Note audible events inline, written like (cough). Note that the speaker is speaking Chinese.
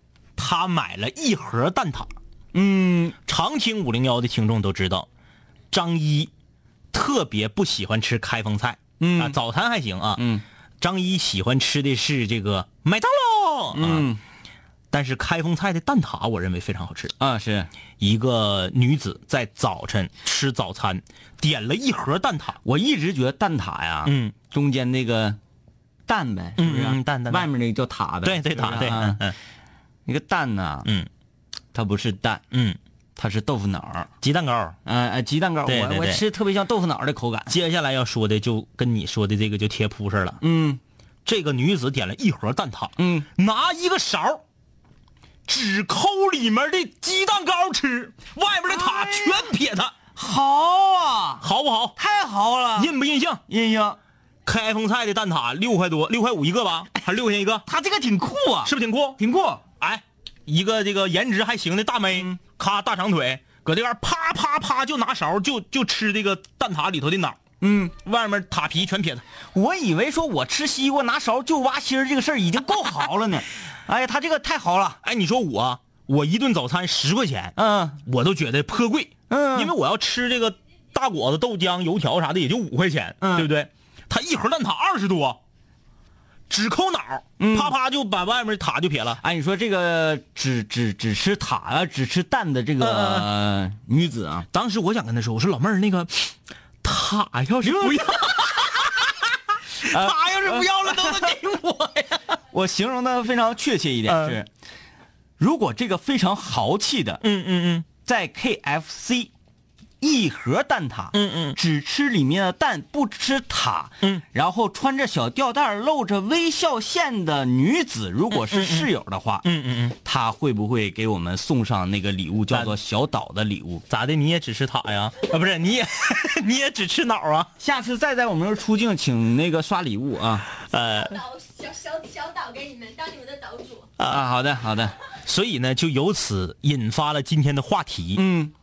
她买了一盒蛋挞。嗯，常听五零幺的听众都知道，张一特别不喜欢吃开封菜，嗯啊，早餐还行啊，嗯，张一喜欢吃的是这个麦当劳，啊，嗯但是开封菜的蛋挞我认为非常好吃。啊是一个女子在早晨吃早餐，点了一盒蛋挞，我一直觉得蛋挞呀，嗯，中间那个蛋呗，是嗯不是？嗯蛋蛋蛋外面那个叫塔呗，对对是不是挞对，啊嗯嗯那个蛋呐，嗯它不是蛋，嗯，它是豆腐脑儿，鸡蛋糕。呃呃，鸡蛋糕，对对我我对吃特别像豆腐脑儿的口感，接下来要说的就跟你说的这个就贴扑上了。嗯这个女子点了一盒蛋挞，嗯，拿一个勺儿，只抠里面的鸡蛋糕吃，外边的塔全撇它，好啊，好不好？太好了，印不印象？印英，开封菜的蛋挞六块多，六块五一个吧，还是六块钱一个？它这个挺酷啊，是不是挺酷？挺酷，哎，一个这个颜值还行的大嗯妹，咔大长腿，搁这边啪啪啪就拿勺就就吃这个蛋挞里头的脑，嗯，外面塔皮全撇它。我以为说我吃西瓜拿勺就挖芯儿这个事儿已经够豪 (laughs) 了呢， (laughs) 哎呀，它这个太豪了，哎，你说我我一顿早餐十块钱，嗯我都觉得颇贵，嗯因为我要吃这个大果子、豆浆、油条啥的，也就五块钱，嗯对不对？他一盒蛋挞二十多，只抠脑儿，嗯啪啪就把外面塔就撇了。哎，你说这个只只只吃塔啊，只吃蛋的这个、呃女子啊，嗯当时我想跟他说，我说老妹儿，那个塔要是不要，呃塔要是不要了，能不能给我呀？我形容的非常确切一点嗯是，如果这个非常豪气的嗯嗯在 KFC 一盒蛋挞，嗯嗯只吃里面的蛋不吃塔，嗯，然后穿着小吊带儿露着微笑线的女子，如果是室友的话，嗯嗯嗯，她会不会给我们送上那个礼物，叫做小岛的礼物？咋的？你也只吃塔呀？啊，不是，你也 (laughs) 你也只吃脑啊？下次再在我们这儿出镜，请那个刷礼物啊。呃，岛小小小岛给你们当你们的岛主。啊啊，好的好的，所以呢，就由此引发了今天的话题。嗯